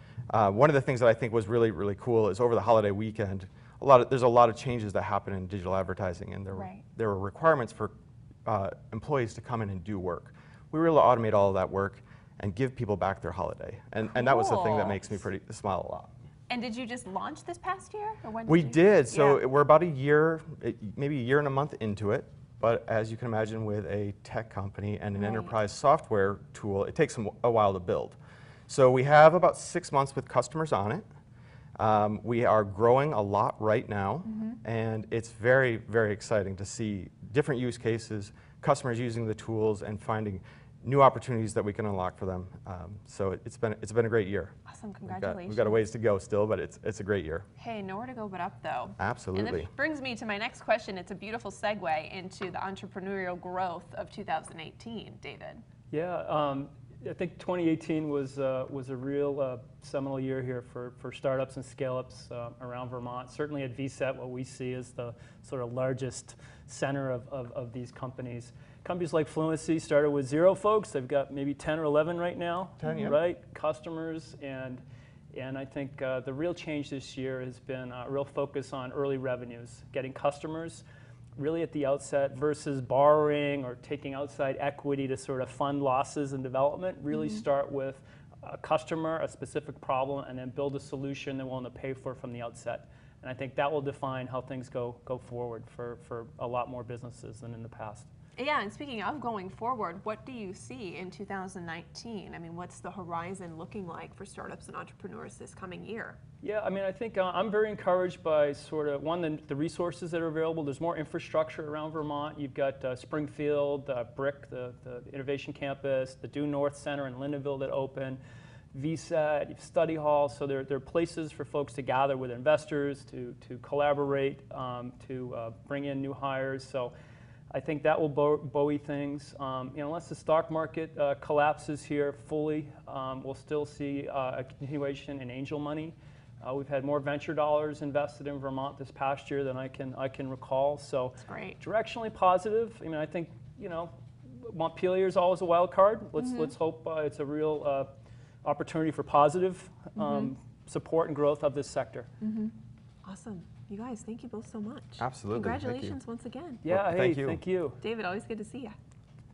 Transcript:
Uh, one of the things that I think was really, really cool is over the holiday weekend, a lot of, there's a lot of changes that happen in digital advertising, and there, were, Right. there were requirements for uh, employees to come in and do work. We were able to automate all of that work and give people back their holiday, and, and that was the thing that makes me pretty smile a lot. And did you just launch this past year? Or when We you- did. So Yeah. we're about a year, eh, maybe a year and a month into it. But as you can imagine, with a tech company and an Right. enterprise software tool, it takes a while to build. So we have about six months with customers on it. Um, we are growing a lot right now, Mm-hmm. and it's very, very exciting to see different use cases, customers using the tools, and finding new opportunities that we can unlock for them. Um, so it, it's been it's been a great year. Awesome. We've got, Congratulations. we've got a ways to go still, but it's it's a great year. Hey, nowhere to go but up, though. Absolutely. And that brings me to my next question. It's a beautiful segue into the entrepreneurial growth of 2018, David. Yeah, um, I think 2018 was uh, was a real uh, seminal year here for, for startups and scale-ups uh, around Vermont. Certainly at VCET, what we see is the sort of largest center of, of, of these companies. Companies like Fluency started with zero folks. They've got maybe 10 or 11 right now, 10, yeah. right? Customers and and I think uh, the real change this year has been a real focus on early revenues, getting customers really at the outset versus borrowing or taking outside equity to sort of fund losses and development. Really start with a customer, a specific problem, and then build a solution they're willing to pay for from the outset. And I think that will define how things go go forward for, for a lot more businesses than in the past. Yeah, and speaking of going forward, what do you see in 2019? I mean, what's the horizon looking like for startups and entrepreneurs this coming year? Yeah, I mean, I think uh, I'm very encouraged by sort of one the, the resources that are available. There's more infrastructure around Vermont. You've got uh, Springfield, uh, BRIC, the, the Innovation Campus, the Due North Center in Lyndonville that open, VCET, study Hall. So there, there are places for folks to gather with investors, to to collaborate, um, to uh, bring in new hires. So. I think that will buoy things. Um, you know, unless the stock market uh, collapses here fully, um, we'll still see uh, a continuation in angel money. Uh, we've had more venture dollars invested in Vermont this past year than I can I can recall. So directionally positive. I mean, I think you know, Montpelier is always a wild card. Let's let's hope uh, it's a real uh, opportunity for positive um, support and growth of this sector. Awesome. You guys, thank you both so much. Absolutely. Congratulations once again. Yeah, Well, hey, thank you. Thank you. David, always good to see you.